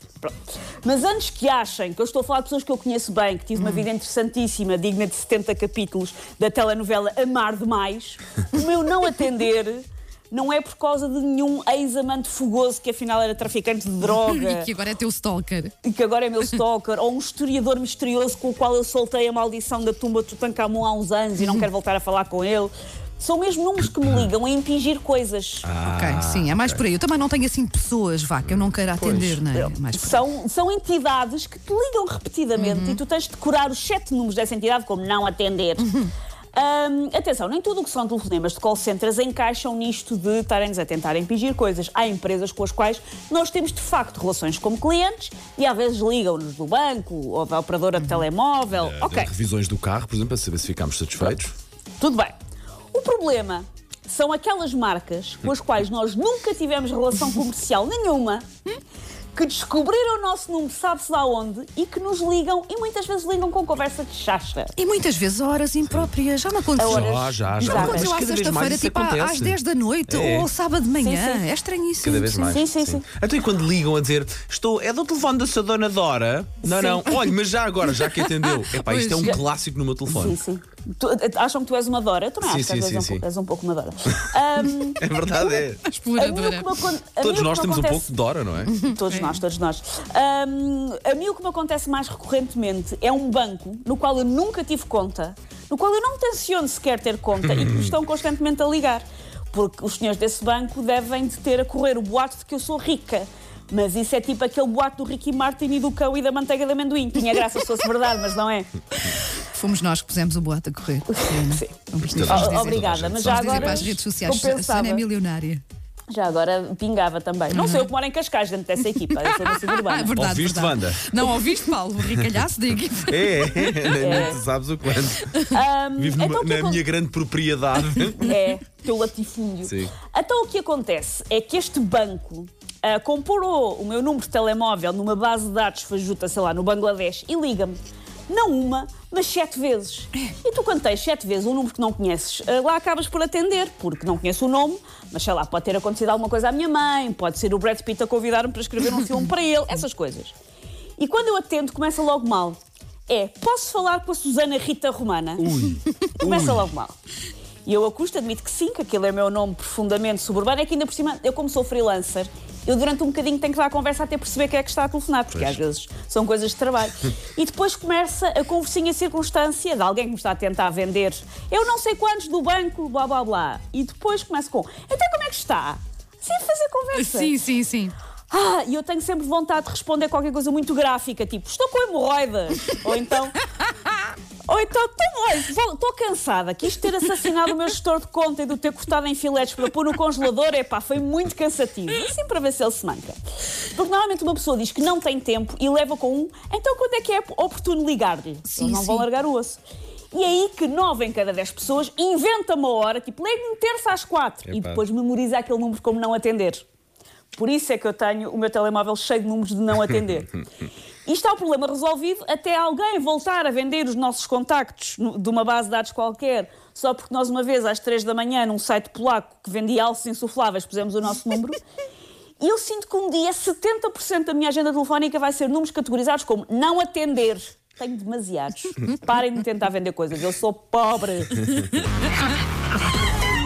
Pronto. Mas antes que achem que eu estou a falar de pessoas que eu conheço bem, que tive uma vida interessantíssima, digna de 70 capítulos da telenovela Amar Demais, o meu não atender não é por causa de nenhum ex-amante fogoso que afinal era traficante de droga E que agora é teu stalker. e que agora é meu stalker, ou um historiador misterioso com o qual eu soltei a maldição da tumba de Tutankhamon há uns anos e não quero voltar a falar com ele. São mesmo números que me ligam a impingir coisas. ok, sim, é mais por aí. Eu também não tenho assim pessoas, vá, que eu não quero atender, não é? São, são entidades que te ligam repetidamente e tu tens de decorar os sete números dessa entidade como não atender. Hum, atenção, nem tudo o que são telefonemas de call centers encaixam nisto de estarem-nos a tentar impingir coisas. Há empresas com as quais nós temos de facto relações como clientes e às vezes ligam-nos do banco ou da operadora de telemóvel. ok, Revisões do carro, por exemplo, para saber se ficamos satisfeitos. tudo bem. O problema são aquelas marcas com as quais nós nunca tivemos relação comercial nenhuma, que descobriram o nosso número, sabe-se lá onde, e que nos ligam e muitas vezes ligam com conversa de chacha. E muitas vezes a horas impróprias. Já me aconteceu. Horas- Já, já, já. Exato. Aconteceu à sexta-feira, tipo à- às acontece. 10 da noite É. ou sábado de manhã. Sim, sim. É estranhíssimo. Cada vez sim. mais. Sim, sim, sim. Então, e quando ligam a dizer estou, é do telefone da sua dona Dora? Não, não. Olha, mas já agora, já que atendeu. Epá, isto é um clássico no meu Sim, telefone. sim. Tu- acham que tu és uma Dora? Tu não Sim, achas que sim, és um- és um pouco uma Dora. Ahm, É verdade, é. Exploradora. Todos nós temos um acontece- pouco de Dora, não é? Todos nós, todos nós. Ahm, a mim o que me acontece mais recorrentemente é um banco no qual eu nunca tive conta, no qual eu não tenciono sequer ter conta e que me estão constantemente a ligar. Porque os senhores desse banco devem de ter a correr o boato de que eu sou rica. Mas isso é tipo aquele boato do Ricky Martin e do cão e da manteiga de amendoim. Tinha graça se fosse verdade, mas não é. Fomos nós que pusemos o boato a correr. Sim. É dizer. Obrigada, mas já Vamos dizer agora para as redes sociais. compensava. Susana é milionária. Já agora pingava também. Não sei eu que moro em Cascais dentro dessa equipa. Eu sou uma Ah, suburbana. verdade, Ouviste, verdade. Wanda? Não ouviste, Paulo? O ricalhaço da equipa. É, é. Nem, nem tu sabes o quanto. Ahm, Vivo então na minha grande propriedade. É, teu latifúndio. Sim. Então o que acontece é que este banco ah, comporou o meu número de telemóvel numa base de dados fajuta, sei lá, no Bangladesh e liga-me. Não uma, mas sete vezes. E tu, quando tens sete vezes um número que não conheces, ah, lá acabas por atender, porque não conheço o nome, mas sei lá, pode ter acontecido alguma coisa à minha mãe, pode ser o Brad Pitt a convidar-me para escrever um filme para ele, essas coisas. E quando eu atendo, começa logo mal. É, posso falar com a Susana Rita Romana? Ui. Começa Ui. logo mal. E eu, a custo, admito que sim, que aquele é o meu nome profundamente suburbano. É que ainda por cima, eu como sou freelancer, eu durante um bocadinho tenho que dar a conversa até perceber quem é que está a telefonar, porque Pois. às vezes são coisas de trabalho. e depois começa a conversinha circunstância de alguém que me está a tentar vender. Eu não sei quantos do banco, blá blá blá. E depois começa com, então como é que está? Sim, fazer conversa. Sim, sim, sim. Ah, e eu tenho sempre vontade de responder qualquer coisa muito gráfica, tipo, estou com hemorroidas. Ou então, Ou então, estou cansada, quis ter assassinado o meu gestor de conta e de o ter cortado em filetes para pôr no congelador, epá, foi muito cansativo. Assim para ver se ele se manca. Porque normalmente uma pessoa diz que não tem tempo e leva com um, então quando é que é oportuno ligar-lhe? Eles não sim. vão largar o osso. E é aí que 9 em cada 10 pessoas inventa uma hora, tipo, ligue-me terça às 4 e depois memoriza aquele número como não atender. Por isso é que eu tenho o meu telemóvel cheio de números de não atender. E está o problema resolvido até alguém voltar a vender os nossos contactos de uma base de dados qualquer, só porque nós, uma vez às 3 da manhã, num site polaco que vendia alços insufláveis, pusemos o nosso número. E eu sinto que um dia 70% da minha agenda telefónica vai ser números categorizados como não atender. Tenho demasiados. Parem de tentar vender coisas. Eu sou pobre.